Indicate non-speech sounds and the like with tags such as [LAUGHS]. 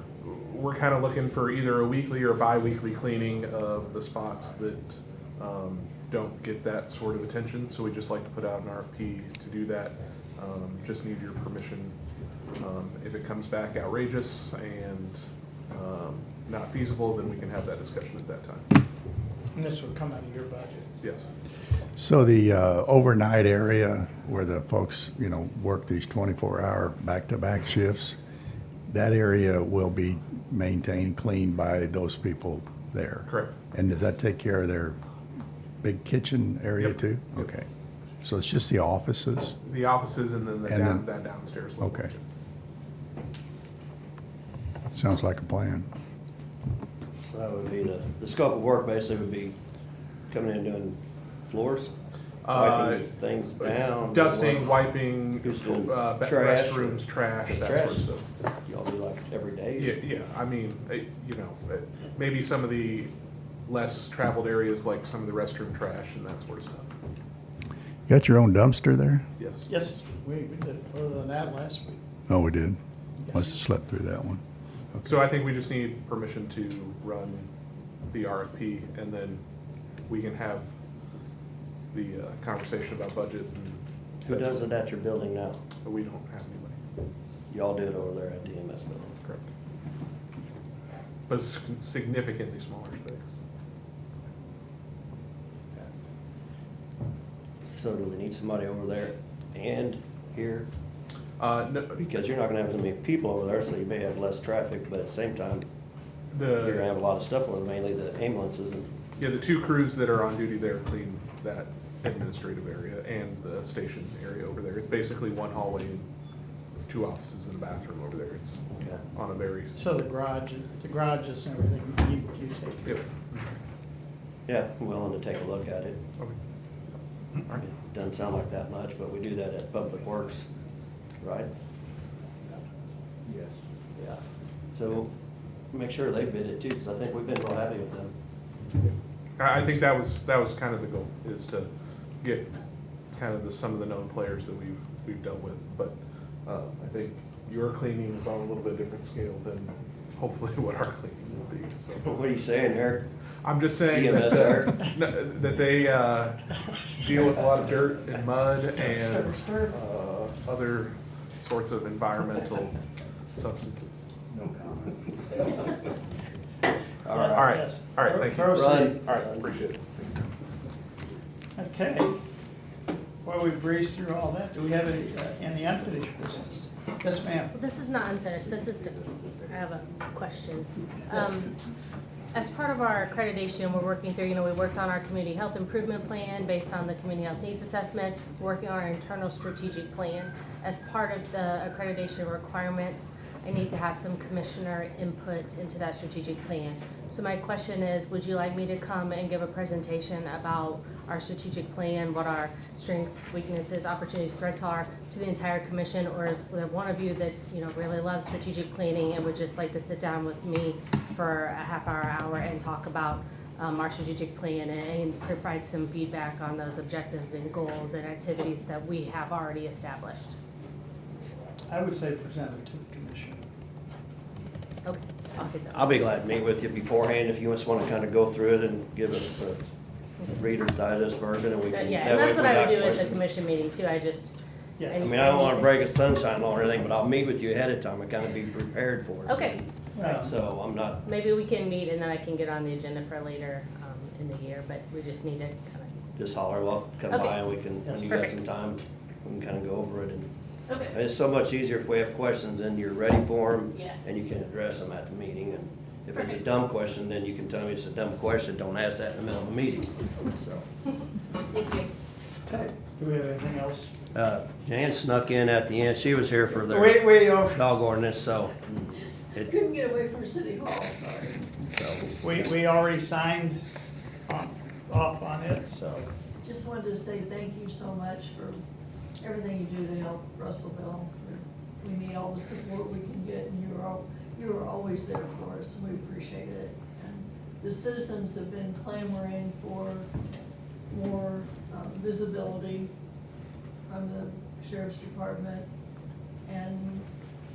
we're kind of looking for either a weekly or bi-weekly cleaning of the spots that um, don't get that sort of attention. So we just like to put out an RFP to do that. Um, Just need your permission. Um, If it comes back outrageous and um, not feasible, then we can have that discussion at that time. And this would come out of your budget. Yes. So the uh, overnight area where the folks, you know, work these 24-hour back-to-back shifts, that area will be maintained clean by those people there? Correct. And does that take care of their big kitchen area Yep. too? Okay. So it's just the offices? The offices and then the And down, that then- downstairs level. Okay. Sounds like a plan. So that would be the, the scope of work basically would be coming in doing floors, Uh, wiping things down. Dusting, what- wiping, Just the uh, ba- trash. restrooms, trash, that sort Trash. of stuff. Y'all do like every day? Yeah, yeah, I mean, eh, you know, eh, maybe some of the less traveled areas, like some of the restroom trash and that sort of stuff, Got your own dumpster there? yes. Yes, we, we did further than that last week. Oh, we did. Must have Yes. slept through that one. So I think we just need permission to run the RFP, and then we can have the uh, conversation about budget. and Who that does sort it at your building now? of- We don't have anybody, Y'all do it over there at DMS building. correct. But it's significantly smaller space. So do we need somebody over there and here? Uh, no, Because you're not gonna have as many people over there, so you may have less traffic, but at the same time, the. you're gonna have a lot of stuff over, there, mainly the ambulances and Yeah, the two crews that are on duty there clean that administrative area and the station area over there. It's basically one hallway and two offices and a bathroom over there. It's Okay. on a very, So the garage, the garages and everything, you, you take care yep. of. Yeah, I'm willing to take a look at it. Okay. It Doesn't sound like that much, but we do that at Public Works, right? Yes. Yeah. So make sure they bid it too, because I think we've been real happy with them. I, I think that was, that was kind of the goal, is to get kind of the, some of the known players that we've, we've dealt with. But, uh, I think your cleaning is on a little bit different scale than hopefully [LAUGHS] what our cleaning will be, so. [LAUGHS] What are you saying, Eric? I'm just saying that, uh, [LAUGHS] EMSR. no, that they uh, deal with a lot of dirt and mud and uh, other sorts of environmental substances. No comment. All All right. right, Yes. all right, thank you. Proceed. All right, appreciate it. Okay. Well, we breezed through all that. Do we have any, uh, any unfinished business? Yes, ma'am. This is not unfinished, this is, different. I have a question. Um, As part of our accreditation, we're working through, you know, we worked on our community health improvement plan based on the community health needs assessment, working on our internal strategic plan. As part of the accreditation requirements, I need to have some commissioner input into that strategic plan. So my question is, would you like me to come and give a presentation about our strategic plan, what our strengths, weaknesses, opportunities, threats are to the entire commission? Or is there one of you that, you know, really loves strategic planning and would just like to sit down with me for a half hour, hour and talk about um, our strategic plan and provide some feedback on those objectives and goals and activities that we have already established? I would say present it to the commission. Okay, I'll get that. Uh, I'll be glad to meet with you beforehand if you just want to kind of go through it and give us the Reader's Digest version and we can. Yeah, that and way that's if we what I got would do at the questions- commission meeting too, I just. Yes. Um, I commission. mean, I don't want need to break a sunshine law or anything, but I'll meet with you ahead of time and kind of be prepared for it. Okay, Uh, So I'm not, maybe we can meet and then I can get on the agenda for later um, in the year, but we just need to kind just holler, well, come Okay. by and we can, when you got some Perfect. time, we can kind of go over it and of. And It's so much easier if we have questions and you're ready for them. Yes. And you can address them at the meeting. And if it's a Perfect. dumb question, then you can tell me it's a dumb question. Don't ask that in the middle of a meeting, so. Thank you. Okay, do we have anything else? uh, Jan snuck in at the end. She was here for Wait, the wait, oh, dog ordinance, so. it- Couldn't get away from City Hall, sorry. so- we, we already signed on, off on it, so. Just wanted to say thank you so much for everything you do to help Russellville. We need all the support we can get, and you're all, you are always there for us, and we appreciate it. And The citizens have been clamoring for more uh, visibility from the sheriff's department and